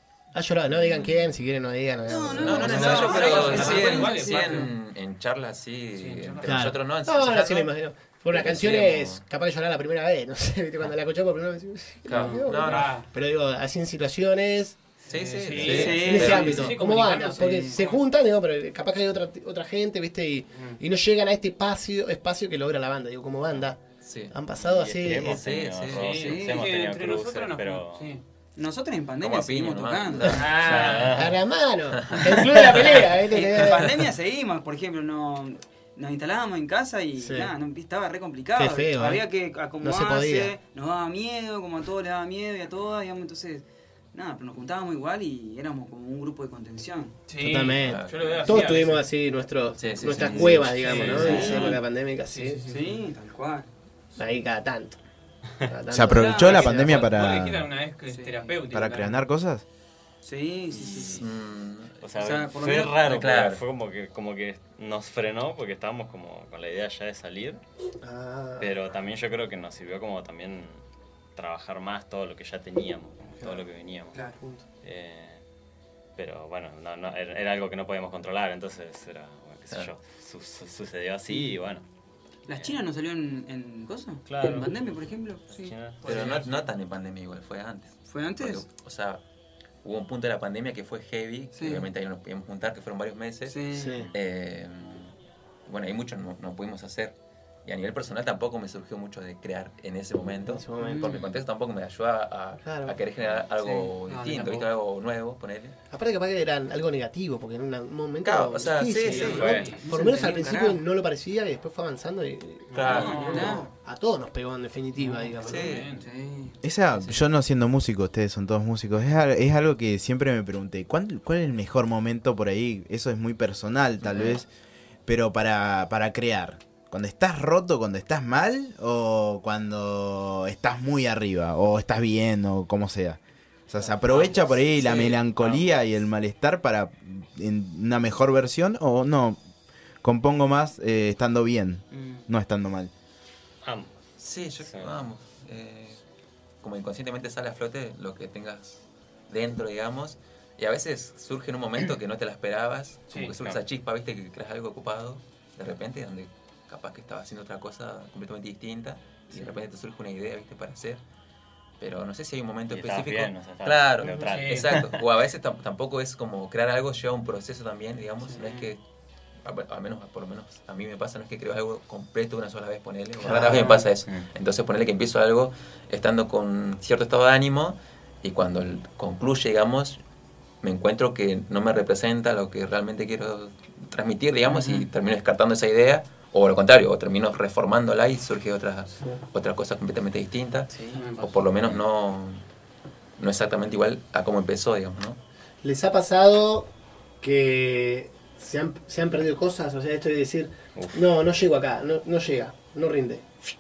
¿Han llorado? No digan quién, si quieren no digan. No, No, no en No, ensayo, no, pero no, sí, no, en, en, en charlas, sí, Sí, en entre charlas. Claro. nosotros no. No, ensayando. no, sí me imagino. Por una Pero canción sí, es como- capaz de llorar la primera vez, no sé, ¿viste? cuando la escuché por primera vez. No, no. Pero digo, así en situaciones, Sí, sí, Sí, sí. sí, en ese ámbito, banda, comunicándose. porque se juntan, digo, pero capaz que hay otra, otra gente, ¿viste? Y, y no llegan a este espacio, espacio que logra la banda, digo, como banda. Sí. Han pasado Y así. hemos eh, tenido sí, sí, roces, sí, hemos que tenido entre cruces, nosotros nos pero... sí. Nosotros en pandemia piña seguimos tocando. a la mano. El club de la pelea, En pandemia seguimos, por ejemplo, no, nos instalábamos en casa y Sí. nada, no, estaba re complicado. Qué feo, Había ¿eh? que No se acomodarse, podía. nos daba miedo, como a todos les daba miedo y a todas, digamos, entonces, nada, pero nos juntábamos igual y éramos como un grupo de contención. Sí, Totalmente. yo lo veo así Todos tuvimos así nuestro, Sí, sí, nuestras sí, cuevas, sí, digamos, sí, ¿no? sí, En sí. esa época pandémica, sí. Sí, sí, Sí, tal cual. Ahí cada tanto. Cada tanto. ¿Se aprovechó Claro, la pandemia para, dijiste una vez que es Sí. terapéutico. para claro. crear cosas? Sí, sí, sí. sí. Mm, O sea, O sea, por lo fue menos- raro, Claro. fue como que, como que nos frenó porque estábamos como con la idea ya de salir, Ah, pero también yo creo que nos sirvió como también trabajar más todo lo que ya teníamos, como todo lo que veníamos. Claro. Eh, pero bueno, no, no, era, era algo que no podíamos controlar, entonces era, bueno, qué sé Claro. yo, su- su- sucedió así y bueno. ¿Las chinas no salió en, en cosa? Claro. ¿En pandemia, por ejemplo? Sí. Pero no, no tan en pandemia igual, fue antes. ¿Fue antes? Porque, o sea, hubo un punto de la pandemia que fue heavy, Sí. que obviamente ahí no nos podíamos juntar, que fueron varios meses. Sí. sí. Eh, bueno, hay mucho no, no pudimos hacer. Y a nivel personal tampoco me surgió mucho de crear en ese momento. En ese momento. Porque el contexto tampoco me ayudó a, Claro. a querer generar algo Sí. Distinto, algo nuevo, ponerle. Aparte capaz que era algo negativo, porque en un momento Claro, o sea, sí, difícil, sí. Por lo menos al principio carajo. no lo parecía y después fue avanzando y Claro. No, no. a todos nos pegó en definitiva, digamos. Sí. Sí. Esa, yo no siendo músico, ustedes son todos músicos, es, es algo que siempre me pregunté, ¿cuál, ¿cuál es el mejor momento por ahí? Eso es muy personal tal vez, pero para, para crear. ¿Cuando estás roto, cuando estás mal o cuando estás muy arriba o estás bien o como sea? O sea, ¿se aprovecha por ahí la Sí. melancolía y el malestar para en una mejor versión o no? Compongo más eh, estando bien, Mm. no estando mal. Ambos. Sí, yo Sí. vamos. eh, como inconscientemente sale a flote lo que tengas dentro, digamos. Y a veces surge en un momento que no te la esperabas. Sí, como que surge claro. esa chispa, viste, que creas algo ocupado. De repente, donde capaz que estabas haciendo otra cosa completamente distinta. Y de repente te surge una idea, viste, para hacer. Pero no sé si hay un momento Y específico. bien, o sea, claro, neutral. Sí. exacto. O a veces tam- tampoco es como crear algo, lleva un proceso también, digamos. No es que, al menos, por lo menos a mí me pasa, no es que creo algo completo una sola vez, ponerle. Rara vez me pasa eso. Entonces ponerle que empiezo algo estando con cierto estado de ánimo y cuando concluye, digamos, me encuentro que no me representa lo que realmente quiero transmitir, digamos, y termino descartando esa idea, o lo contrario, o termino reformándola y surge otra, otra cosa completamente distinta, Sí. o por lo menos no, no exactamente igual a cómo empezó, digamos, ¿no? ¿Les ha pasado que se han, se han perdido cosas? O sea, esto de decir, Uf. no, no llego acá, no, no llega, no rinde.